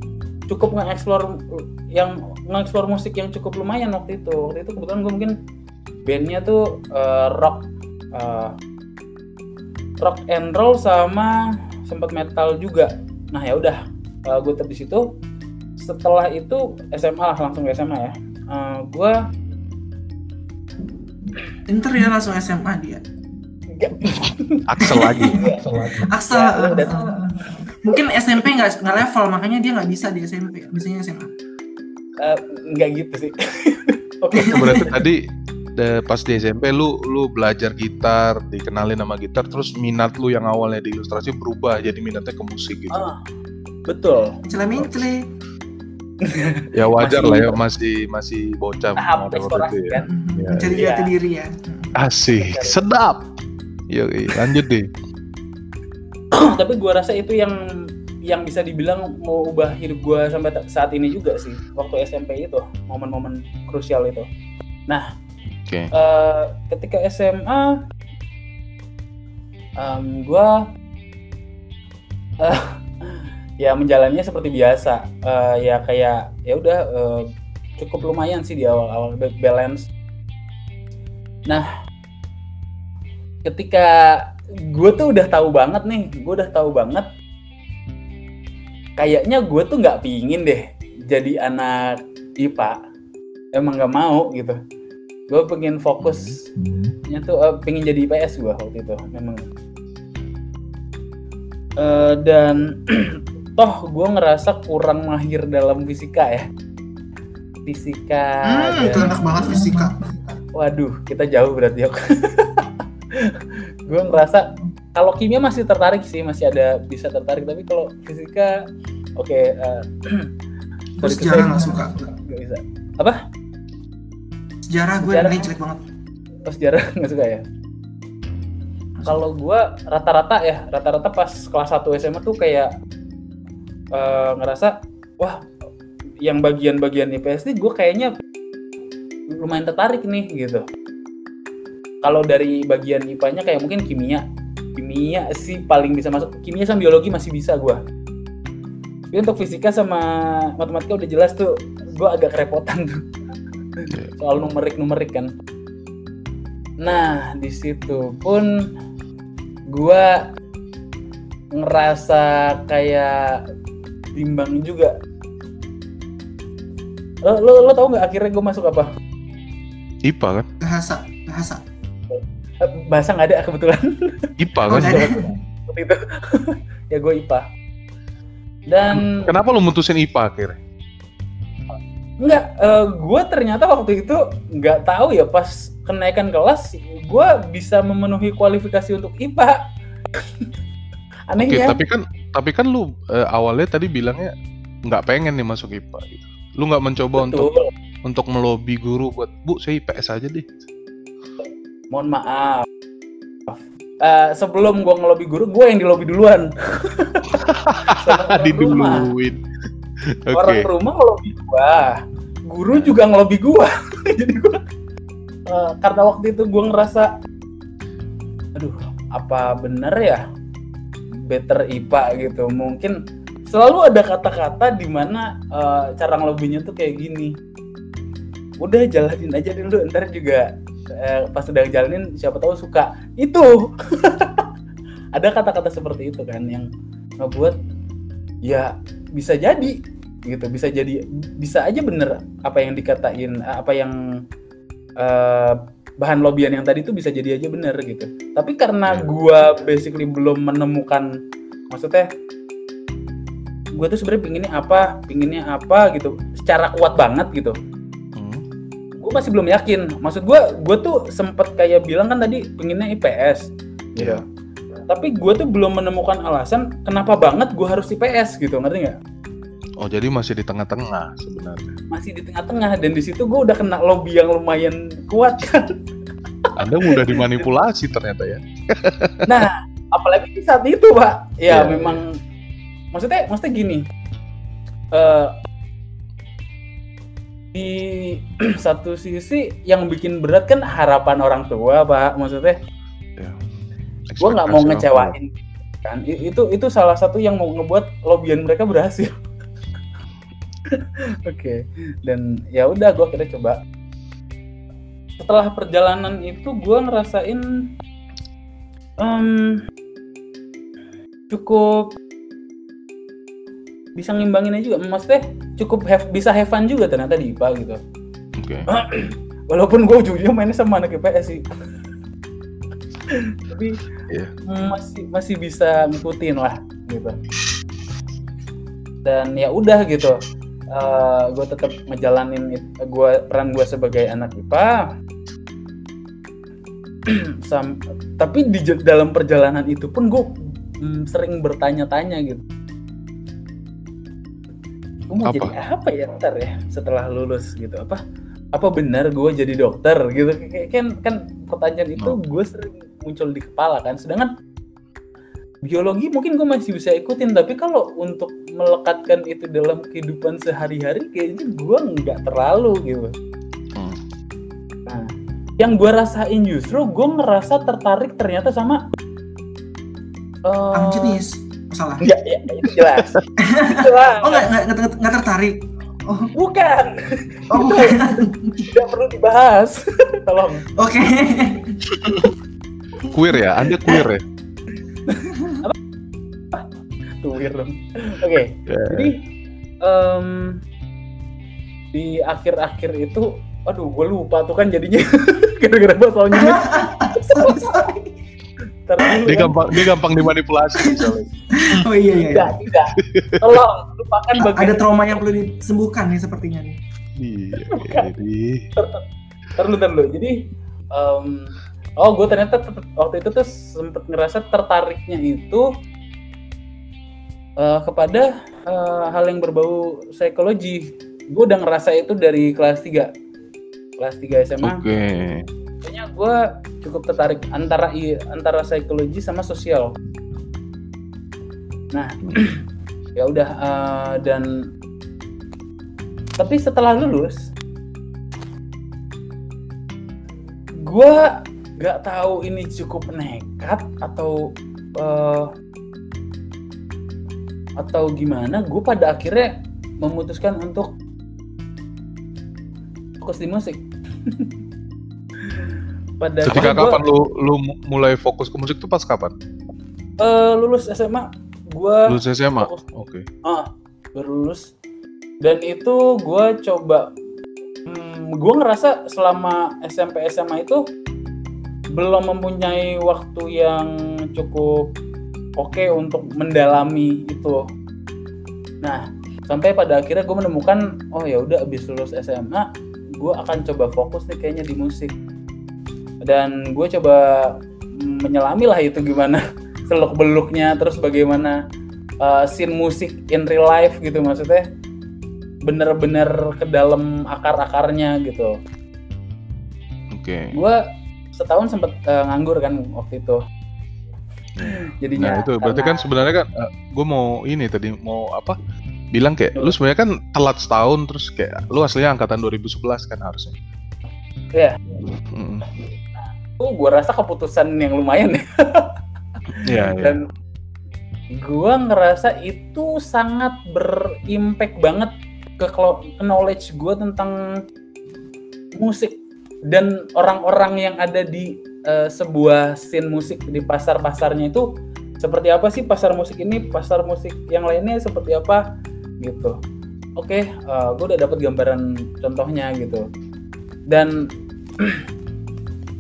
cukup nge-explore yang nge-explore musik yang cukup lumayan waktu itu. Waktu itu kebetulan gue mungkin bandnya tuh uh, rock uh, rock and roll sama sempat metal juga. Nah ya udah uh, gue tetap di situ setelah itu SMA lah langsung ke SMA ya uh, gue Inter ya langsung SMA dia. Axel lagi. Axel. Ya, Mungkin SMP nggak nggak level makanya dia nggak bisa di SMP. Biasanya SMA. Uh, nggak gitu sih. Oke. okay. Berarti tadi de, pas di SMP lu lu belajar gitar, dikenalin sama gitar, terus minat lu yang awalnya di ilustrasi berubah jadi minatnya ke musik gitu. Ah, betul. Celamintele ya wajar masih, lah ya masih masih bocah tahap eksplorasi ya. kan ya, mencari ya. diri ya asik sedap Iya, iya. lanjut deh. tapi gua rasa itu yang yang bisa dibilang mau ubah hidup gua sampai saat ini juga sih waktu SMP itu momen-momen krusial itu nah Oke. eh, ketika SMA em, gua eh, ya menjalannya seperti biasa. Eh, ya kayak ya udah eh, cukup lumayan sih di awal-awal ba- balance. Nah ketika gue tuh udah tahu banget nih gue udah tahu banget kayaknya gue tuh nggak pingin deh jadi anak IPA emang nggak mau gitu. Gue pengen fokusnya tuh eh, pengen jadi IPS gue waktu itu memang. Eh, dan toh gue ngerasa kurang mahir dalam fisika ya fisika Hmm, itu dan- enak banget fisika. Waduh, kita jauh berarti ya. gue ngerasa kalau kimia masih tertarik sih, masih ada bisa tertarik. Tapi kalau fisika, oke. eh, sorry to sejarah nggak suka. nggak bisa. Sejarah gue Sejarah. jelek banget. Oh, sejarah nggak suka ya. Kalau gue rata-rata ya, rata-rata pas kelas 1 SMA tuh kayak eh, ngerasa, wah, yang bagian-bagian IPS nih gue kayaknya lumayan tertarik nih gitu. Kalau dari bagian IPA-nya kayak mungkin kimia, kimia sih paling bisa masuk. Kimia sama biologi masih bisa gue. Tapi untuk fisika sama matematika udah jelas tuh, gue agak kerepotan tuh. Soal numerik-numerik kan. Nah, di situ pun gua ngerasa kayak bimbang juga. Lo, lo, lo tau nggak akhirnya gue masuk apa? IPA kan? Bahasa, bahasa. Eh, Bahasa nggak ada kebetulan. IPA Oh, kan? Seperti itu. ya gue IPA. Dan Kenapa lu mutusin IPA akhirnya? Enggak, gue ternyata waktu itu nggak tahu ya pas kenaikan kelas gue bisa memenuhi kualifikasi untuk IPA. Aneh Oke, ya. tapi kan tapi kan lu eh, awalnya tadi bilangnya nggak pengen nih masuk IPA gitu. Lu nggak mencoba untuk Betul. untuk melobi guru buat bu saya IPS aja deh. Mohon maaf. Eh, sebelum gue ngelobi guru, gue yang dilobi duluan. Diduluin. Oke. Orang rumah ngelobi gue, guru juga ngelobi gue. Jadi gue eh, karena waktu itu gue ngerasa, aduh, apa bener ya better IPA gitu? Mungkin selalu ada kata-kata di mana eh, cara ngelobinya tuh kayak gini. Udah jalanin aja dulu, ntar juga eh, pas udah jalanin siapa tahu suka. Itu ada kata-kata seperti itu kan yang ngebuat ya bisa jadi gitu bisa jadi bisa aja bener apa yang dikatain apa yang eh, bahan lobian yang tadi itu bisa jadi aja bener gitu tapi karena Ya. gua basically belum menemukan maksudnya gue tuh sebenarnya pinginnya apa pinginnya apa gitu secara kuat banget gitu Hmm. gue masih belum yakin maksud gue gue tuh sempet kayak bilang kan tadi pinginnya IPS gitu Iya. tapi gue tuh belum menemukan alasan kenapa banget gue harus IPS gitu ngerti nggak Oh jadi masih di tengah-tengah sebenarnya. masih di tengah-tengah dan di situ gue udah kena lobby yang lumayan kuat kan? Anda mudah dimanipulasi ternyata ya. nah apalagi di saat itu pak. Ya Iya, memang maksudnya maksudnya gini eh di satu sisi yang bikin berat kan harapan orang tua pak maksudnya. Ya. gue nggak mau orang ngecewain kan? Itu itu salah satu yang mau ngebuat lobbyan mereka berhasil oke dan ya udah gue kira coba setelah perjalanan itu gue ngerasain em, cukup bisa ngimbanginnya juga maksudnya cukup have, bisa have fun juga ternyata di IPA gitu. Oke. walaupun gue ujungnya mainnya sama anak IPS sih tapi Iya. masih masih bisa ngikutin lah gitu dan ya udah gitu gue tetap ngejalanin gua peran gue sebagai anak IPA Sam- tapi di dalam perjalanan itu pun gue sering bertanya-tanya gitu. Gue mau Apa? jadi apa? ya ntar ya setelah lulus gitu. Apa apa benar gue jadi dokter gitu? Kan kan pertanyaan itu Oh. gue sering muncul di kepala kan. Sedangkan biologi mungkin gue masih bisa ikutin tapi kalau untuk melekatkan itu dalam kehidupan sehari-hari kayaknya gue nggak terlalu gitu Hmm. nah yang gue rasain justru gue ngerasa tertarik ternyata sama eh, Ang jenis masalah. Enggak, ya, itu jelas. jelas. Oh nggak nggak nggak nggak tertarik. Oh Bukan, oh bukan. tidak perlu dibahas. Tolong. Oke. Queer ya, anda queer ya. Weird dong. Oke, Ya. jadi em, di akhir-akhir itu, aduh, gue lupa tuh kan jadinya gara-gara bahas soal nyinir. Sorry, sorry. Ntar dulu Dia kan. gampang, dia gampang dimanipulasi misalnya. Oh iya iya. Tidak, iya. tidak. Tolong, lupakan bagian Ada trauma yang perlu disembuhkan nih sepertinya nih. Iya, ntar dulu. Jadi, em, oh gue ternyata waktu itu tuh sempet ngerasa tertariknya itu eh, kepada eh, hal yang berbau psikologi. Gue udah ngerasa itu dari kelas 3. Kelas 3 SMA. oke. Kayaknya gue cukup tertarik antara antara psikologi sama sosial. Nah, ya udah eh, dan tapi setelah lulus, gue nggak tahu ini cukup nekat atau eh, atau gimana. Gue pada akhirnya memutuskan untuk fokus di musik. pada Ketika gua- kapan lu lu mulai fokus ke musik tuh pas kapan? Eh, lulus SMA gua Lulus SMA. Oke. ah baru lulus dan itu gua coba hmm, gua ngerasa selama SMP SMA itu belum mempunyai waktu yang cukup oke untuk mendalami itu. Nah sampai pada akhirnya gue menemukan oh ya udah abis lulus SMA gue akan coba fokus nih kayaknya di musik. Dan gue coba menyelami lah itu gimana seluk beluknya terus bagaimana uh, scene musik in real life gitu maksudnya. Bener-bener ke dalam akar-akarnya gitu. Oke. gue setahun sempet uh, nganggur kan waktu itu jadinya Nah itu berarti kan karena- sebenarnya kan gue mau ini tadi mau apa bilang kayak lu sebenarnya kan telat setahun terus kayak lu aslinya angkatan 2011 kan harusnya. Iya. Mm. tuh gue rasa keputusan yang lumayan ya Iya, iya. dan gue ngerasa itu sangat berimpact banget ke knowledge gue tentang musik dan orang-orang yang ada di eh, sebuah scene musik di pasar-pasarnya itu seperti apa sih pasar musik ini pasar musik yang lainnya seperti apa gitu. Oke gue udah dapat gambaran contohnya gitu. Dan